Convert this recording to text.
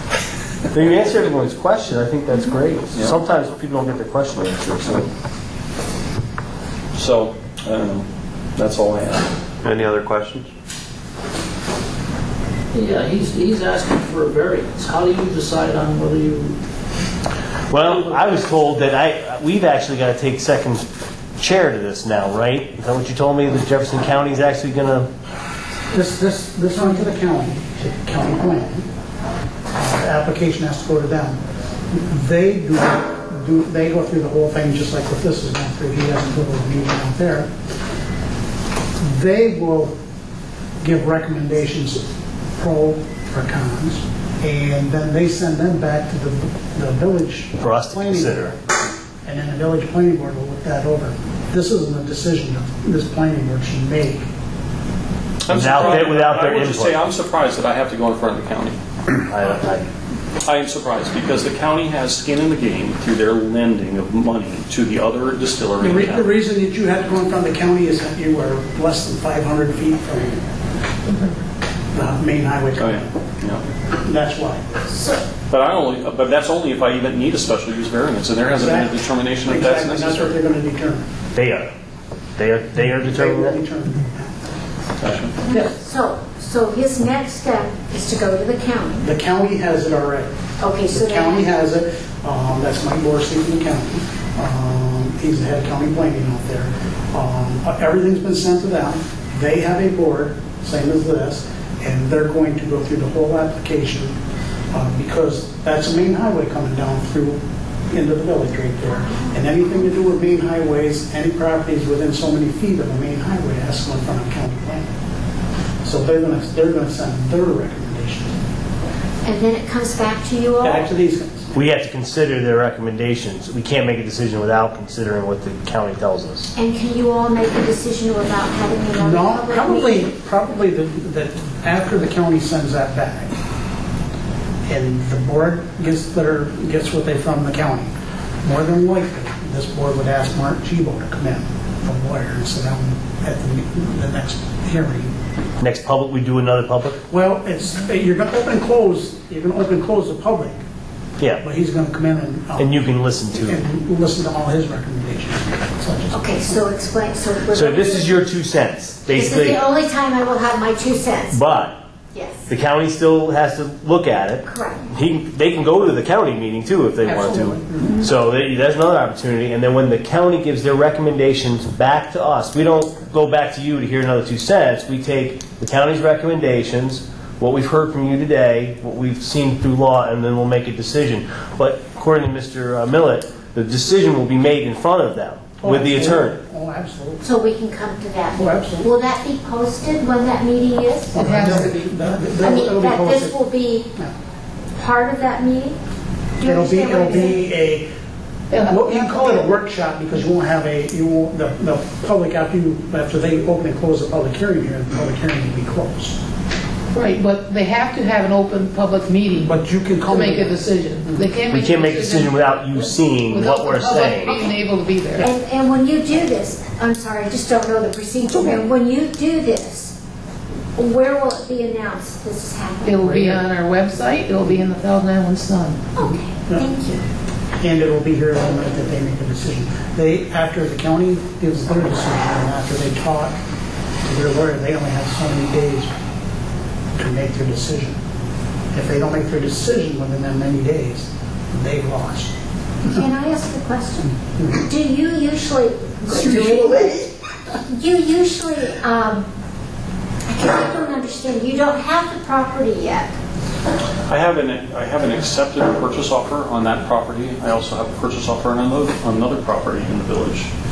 But you answered everyone's question, I think that's great. Sometimes people don't get their question answered, so. So, I don't know. That's all I have. Any other questions? Yeah, he's, he's asking for a variance. How do you decide on whether you, Well, I was told that I, we've actually got to take second chair to this now, right? Is that what you told me, that Jefferson County's actually gonna, This, this, this went to the county, to county plan. The Application has to go to them. They do, do, they go through the whole thing, just like what this is going through, he has to go to the meeting out there. They will give recommendations, pro or cons, and then they send them back to the, the village. for us to planning consider? and then the village planning board will look that over. This isn't a decision that this planning board should make. I'm Without their- surprised- without their I would just input. say, I'm surprised that I have to go in front of the county. I don't- I- I am surprised, because the county has skin in the game through their lending of money to the other distillery The in re- the town. reason that you had to go in front of the county is that you were less than 500 feet from the main highway. Oh, yeah, yeah. That's why. But I only, but that's only if I even need a special use variance, and there hasn't been a Exactly. determination if that's Exactly, that's what necessary. they're going to determine. They are, they are, they are They determining will that? determine. Yes, So, so his next step is to go to the county. the county has it already. Okay, so The then- county has it, um, that's Mike Morrissey from the county, um, he's the head county planning out there. Um, uh, Everything's been sent to them, they have a board, same as this, and they're going to go through the whole application, uh, because that's a main highway coming down through into the village right there. And anything to do with main highways, any properties within so many feet of a main highway has to go in front of county planning. So they're gonna, they're gonna send their recommendations And then it comes back to you all? back to these guys. We have to consider their recommendations. We can't make a decision without considering what the county tells us. And can you all make a decision without having another No, public probably, meeting? probably the, the, after the county sends that back, and the board gets their, gets what they from the county, more than likely, this board would ask Mark Chibo to come in, the lawyer, and sit down at the, the next hearing. Next public, we do another public? Well, it's, you're gonna open and close, you're gonna open and close the public, Yeah, but he's gonna come in and. um, and you can listen to it. And listen to all his recommendations, such as. Okay, so explain, so we're... So this is your two cents, This is basically. the only time I will have my two cents. But Yes, the county still has to look at it. correct. He, they can go to the county meeting too if they want to. So they- that's another opportunity. And then when the county gives their recommendations back to us, we don't go back to you to hear another two cents. We take the county's recommendations, what we've heard from you today, what we've seen through law, and then we'll make a decision. But according to Mr. Millet, the decision will be made in front of them with the attorney. Oh, absolutely. So we can come to that. Oh, absolutely. Will that be posted when that meeting is? It has to be. I mean, that this will be Yeah. part of that meeting? Do you It'll be, understand what it'll I'm saying? be a, well, you can call it a workshop because you won't have a, you won't, the, the public, after you, after they open and close the public hearing here, the public hearing will be closed. Right, but they have to have an open public meeting to But you can call. make a decision. They can't We make a decision. can't make a decision without you seeing what without the we're public saying. Being able to be there. And, and when you do this, I'm sorry, I just don't know the procedure here. When you do this, where will it be announced this is happening? It'll be on our website, it'll be in the Thousand Island Sun. Okay, thank you. And it'll be here in the minute that they make a decision. They, after the county gives their decision, and after they talk to their lawyer, they only have so many days to make their decision. If they don't make their decision within that many days, they've lost. Can I ask a question? Do you usually, you usually, um, I guess I don't understand, you don't have the property yet. I have an, I have an accepted purchase offer on that property. I also have a purchase offer on another, another property in the village.